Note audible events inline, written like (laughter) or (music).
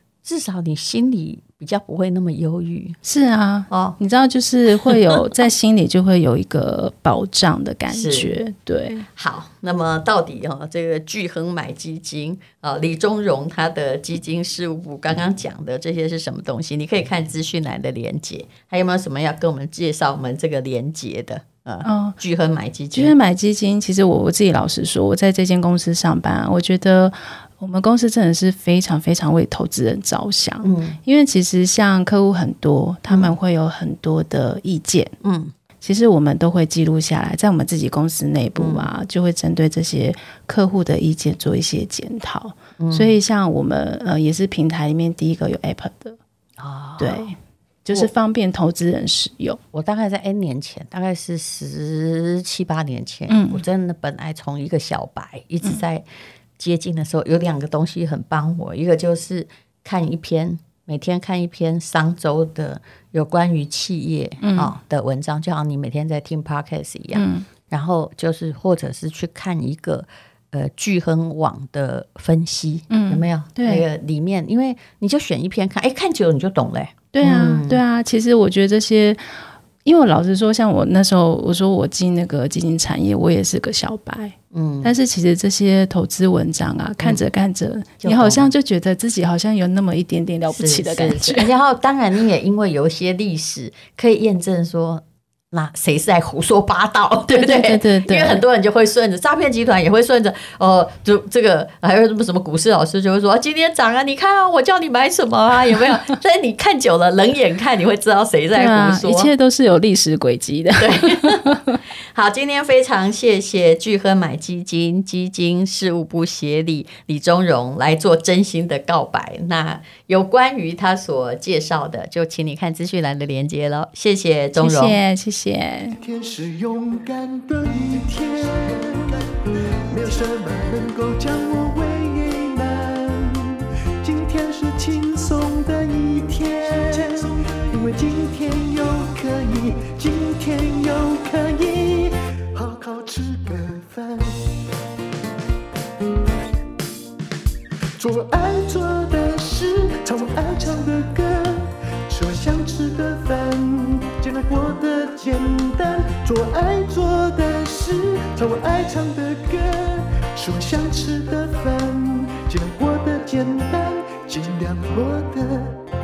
至少你心里比较不会那么忧郁是啊，哦。你知道，就是会 (laughs) 有在心里就会有一个保障的感觉是，对，好，那么到底哦，这个巨亨买基金啊、呃李忠荣他的基金事务部刚刚讲的这些是什么东西？你可以看资讯栏的连接，还有没有什么要跟我们介绍我们这个连接的？呃，嗯。巨亨买基就金是买基金，其实我我自己老实说，我在这间公司上班，啊我觉得我们公司真的是非常非常为投资人着想，嗯因为其实像客户很多，他们会有很多的意见，嗯，其实我们都会记录下来，在我们自己公司内部啊，嗯就会针对这些客户的意见做一些检讨。嗯所以像我们呃，也是平台里面第一个有 App 的，啊、对，就是方便投资人使用。我大概在 N 年前，大概是十七八年前，我真的本来从一个小白一直在接近的时候，有两个东西很帮我，一个就是看一篇。每天看一篇商周的有关于企业啊、哦的文章，就好像你每天在听 podcast 一样。然后就是或者是去看一个呃聚亨网的分析，有没有？对那个里面，因为你就选一篇看，哎，看久了你就懂嘞、对啊，嗯对啊，其实我觉得这些，因为我老实说，像我那时候我说我进那个基金产业，我也是个小白，嗯，但是其实这些投资文章啊，看嗯着看着，就你懂好了像就觉得自己好像有那么一点点了不起的感是觉是，是然后，当然你也因为有一些历史可以验证说。那谁是在胡说八 (laughs) 道，对不对？对对对因为很多人就会顺着诈骗集团，也会顺着哦，就这个还有什么什么股市老师就会说、啊今天涨啊，你看啊，我叫你买什么啊，有没 (laughs) 有？但是你看久了，冷眼看，你会知道谁在对胡啊，说。一切都是有历史轨迹的。好，今天非常谢谢聚亨买基金基金事务部协理李忠荣来做真心的告白。那有关于他所介绍的，就请你看资讯栏的连接喽。谢谢谢忠荣。谢，谢谢。今天是勇敢的一天，没有什么能够将我为难。今天是轻松的一天，因为今天又可以，今天又可以好好吃个饭，做我爱做的事，唱我爱唱的歌，吃我想吃的饭，尽量过得简单。做我爱做的事，唱我爱唱的歌，吃我想吃的饭，尽量过得简单，尽量过得